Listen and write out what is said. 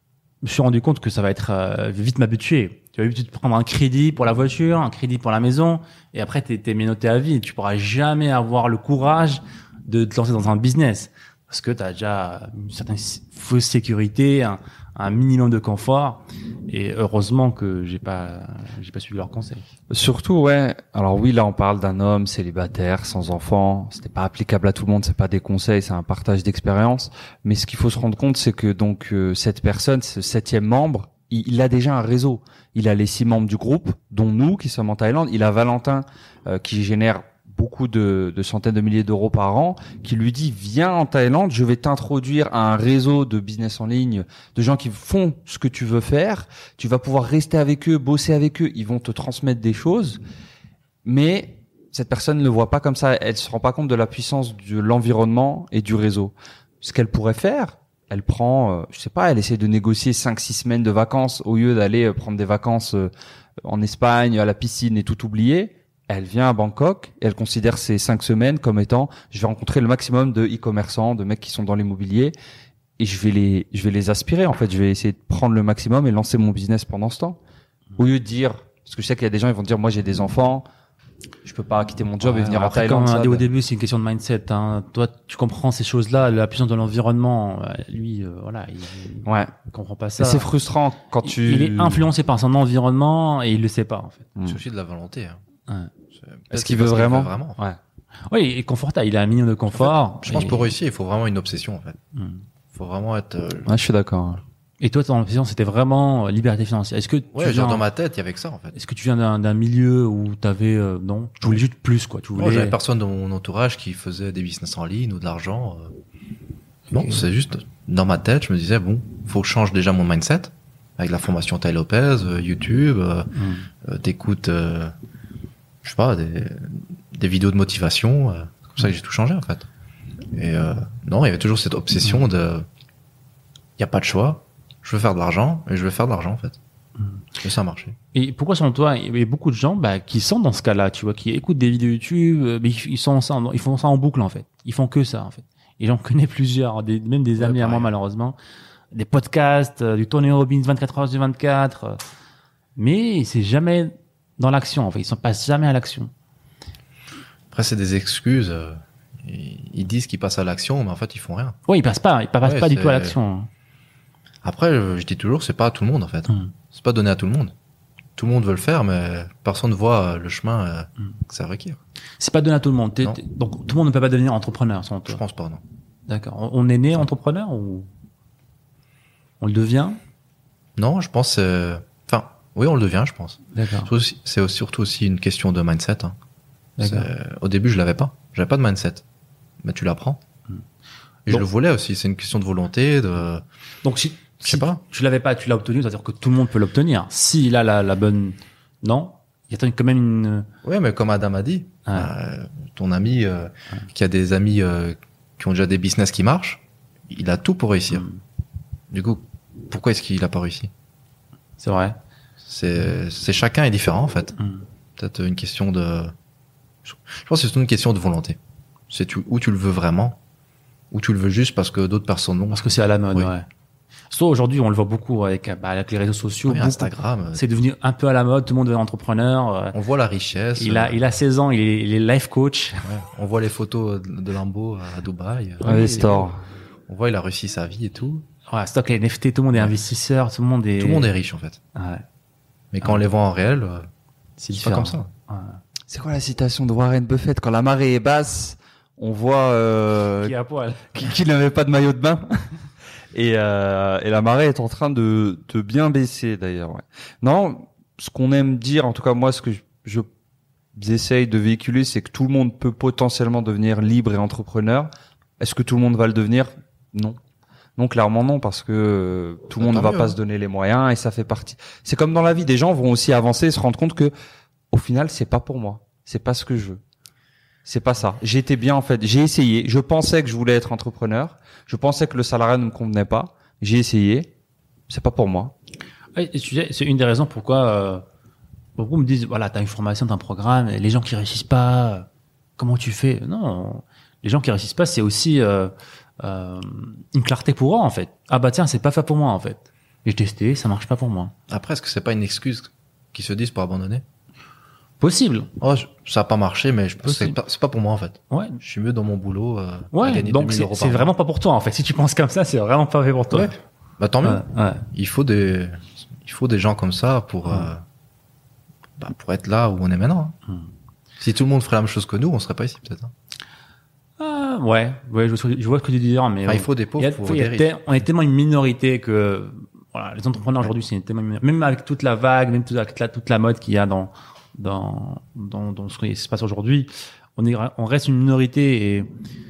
me suis rendu compte que ça va être euh, vite m'habituer. Tu vas vite te prendre un crédit pour la voiture, un crédit pour la maison, et après, t'es t'es menotté à vie. Tu pourras jamais avoir le courage de te lancer dans un business parce que tu as déjà une certaine s- fausse sécurité, un, un minimum de confort. Et heureusement que j'ai pas, j'ai pas suivi leurs conseils. Surtout, ouais. Alors oui, là, on parle d'un homme célibataire, sans enfant. C'était pas applicable à tout le monde. C'est pas des conseils, c'est un partage d'expérience. Mais ce qu'il faut se rendre compte, c'est que donc euh, cette personne, ce septième membre, il, il a déjà un réseau. Il a les six membres du groupe, dont nous qui sommes en Thaïlande. Il a Valentin euh, qui génère beaucoup de, de centaines de milliers d'euros par an, qui lui dit viens en Thaïlande, je vais t'introduire à un réseau de business en ligne, de gens qui font ce que tu veux faire tu vas pouvoir rester avec eux, bosser avec eux, ils vont te transmettre des choses, mais cette personne ne le voit pas comme ça, elle se rend pas compte de la puissance de l'environnement et du réseau. Ce qu'elle pourrait faire, elle prend, euh, je sais pas, elle essaie de négocier 5-6 semaines de vacances au lieu d'aller euh, prendre des vacances euh, en Espagne, à la piscine et tout oublier. Elle vient à Bangkok et elle considère ces cinq semaines comme étant, je vais rencontrer le maximum de e-commerçants, de mecs qui sont dans l'immobilier et je vais les je vais les aspirer en fait je vais essayer de prendre le maximum et lancer mon business pendant ce temps au lieu de dire parce que je sais qu'il y a des gens ils vont dire moi j'ai des enfants je peux pas quitter mon job et Ouais, venir en après, Thaïlande Comme on ça, dit au de- début, c'est une question de mindset. hein. Toi, tu comprends ces choses-là, la puissance de l'environnement. euh, Lui, euh, voilà, il, ouais il comprend pas ça. Et c'est frustrant quand Il- tu Il est influencé par son environnement et il le sait pas en fait. Mm. C'est aussi de la volonté. hein. Hmm. Ouais. C'est- est-ce peut-être qu'il c'est veut parce vraiment vraiment. ouais Oui, il est confortable. Il a un minimum de confort. Je pense Et- pour réussir, il faut vraiment une obsession en fait. Mm. faut vraiment être. euh, Ouais, Ah, je suis d'accord Et toi, ton ambition, c'était vraiment euh, liberté financière. Est-ce que tu Ouais, viens- genre dans ma tête, il y avait que ça en fait. Est-ce que tu viens d'un d'un milieu où t'avais euh, non, tu voulais juste plus quoi, tu Moi, voulais. Oh, j'avais personne dans mon entourage qui faisait des business en ligne ou de l'argent. euh. Non, c'est juste dans ma tête, je me disais bon, faut que je change déjà mon mindset avec la formation Ty Lopez, euh, YouTube, euh, Mm. euh, t'écoutes, euh, je sais pas, des, des vidéos de motivation. euh, c'est comme ça que j'ai tout changé en fait. Et euh, non, il y avait toujours cette obsession de, il y a pas de choix, je veux faire de l'argent et je veux faire de l'argent en fait. Et ça a marché. Et pourquoi selon toi, il y a beaucoup de gens bah, qui sont dans ce cas-là, tu vois, qui écoutent des vidéos YouTube, euh, mais ils, ils sont ça, en- ils font ça en boucle en fait. Ils font que ça en fait. Et j'en connais plusieurs, des- même des Ouais, amis à moi pareil. malheureusement, des podcasts, euh, du Tony Robbins 24 heures sur 24, euh, mais c'est jamais dans l'action en fait. Ils sont passent jamais à l'action. Après, c'est des excuses. euh, Ils ils disent qu'ils passent à l'action, mais en fait, ils font rien. Ouais, ils passent pas, ils passent Ouais, pas du tout à c'est- l'action. hein. Après, euh, je dis toujours, c'est pas à tout le monde, en fait. Mm. C'est pas donné à tout le monde. Tout le monde veut le faire, mais personne voit euh, le chemin euh, Mm. que ça requiert. C'est pas donné à tout le monde. T'es- Non. t'es- donc tout le monde ne peut pas devenir entrepreneur selon Je toi. pense pas, non. D'accord. On- On est né entrepreneur ou on le devient Non, je pense. euh, Enfin, oui, on le devient, je pense. D'accord. Surtout aussi- C'est aussi- surtout aussi une question de mindset. hein. D'accord. C'est- Au début, je l'avais pas. J'avais pas de mindset. Mais tu l'apprends. Et Mm. Donc- je le voulais aussi. C'est une question de volonté, de. Donc si, Je sais si pas. tu l'avais pas, tu l'as obtenu, c'est-à-dire que tout le monde peut l'obtenir. S'il a la, la bonne, non, il y a quand même une. Ouais, mais comme Adam a dit, Ouais. euh, ton ami euh, qui a des amis euh, qui ont déjà des business qui marchent, il a tout pour réussir. Mm. Du coup, pourquoi est-ce qu'il a pas réussi C'est vrai. C'est c'est- chacun est différent en fait. Mm. Peut-être une question de, je pense que c'est surtout une question de volonté. C'est tu, où tu le veux vraiment, ou tu le veux juste parce que d'autres personnes l'ont. Parce que c'est à la mode. Oui. Ouais. Soit aujourd'hui, on le voit beaucoup avec, bah, avec les réseaux sociaux. Oui, beaucoup. Instagram, euh, C'est devenu un peu à la mode. Tout le monde est entrepreneur. euh, on voit la richesse. Il a, euh, il a 16 ans, il est, il est life coach. ouais, on voit les photos de de Lambo à Dubaï. ouais, les stores On voit il a réussi sa vie et tout. Ouais, stock les NFT, tout le monde est investisseur, tout le monde est. Tout le monde est riche en fait. Ah Ouais, Mais quand on les voit en réel, euh, c'est c'est pas différent. comme ça. c'est quoi la citation de Warren Buffett quand la marée est basse on voit euh, Qui est à poil. qui, qui n'avait pas de maillot de bain. Et, euh, et la marée est en train de, de bien baisser d'ailleurs. ouais. Non, ce qu'on aime dire, en tout cas moi, ce que je- je- j'essaye de véhiculer, c'est que tout le monde peut potentiellement devenir libre et entrepreneur. Est-ce que tout le monde va le devenir Non. Non, clairement non, parce que euh, tout le Bah, monde ne tant va mieux, pas hein. se donner les moyens et ça fait partie. C'est comme dans la vie, des gens vont aussi avancer et se rendre compte que, au final, c'est pas pour moi, c'est pas ce que je veux. C'est pas ça. J'étais bien en fait. J'ai essayé. Je pensais que je voulais être entrepreneur. Je pensais que le salariat ne me convenait pas. J'ai essayé. C'est pas pour moi. Ouais, et tu sais, c'est une des raisons pourquoi euh, beaucoup me disent voilà, t'as une formation, t'as un programme, et les gens qui réussissent pas, euh, comment tu fais Non, les gens qui réussissent pas, c'est aussi euh, euh, une clarté pour eux en fait. Ah bah tiens, c'est pas fait pour moi en fait. J'ai testé, ça marche pas pour moi. Après, est-ce que c'est pas une excuse qu'ils se disent pour abandonner Possible. Oh, je- ça a pas marché, mais je c'est Possible. pas, c'est pas pour moi en fait. Ouais. Je suis mieux dans mon boulot euh, à Ouais. gagner Donc 2000 c'est euros par c'est mois. vraiment pas pour toi en fait. Si tu penses comme ça, c'est vraiment pas fait pour toi. Ouais. Bah tant mieux. Ouais, ouais. Il faut des, il faut des gens comme ça pour, Ouais. euh, bah, pour être là où on est maintenant. hein. Hmm. Si tout le monde ferait la même chose que nous, on serait pas ici peut-être. hein. Ah, ouais, ouais, je, vois ce que- je vois ce que tu dis dire, mais Enfin, il on- faut des il y pauvres a- pour il y des a riches. tel- on est tellement une minorité que voilà, les entrepreneurs aujourd'hui, c'est tellement une minor- même avec toute la vague, même toute la, toute la- toute la mode qu'il y a dans dans dans, dans ce qui se passe aujourd'hui, on est on reste une minorité et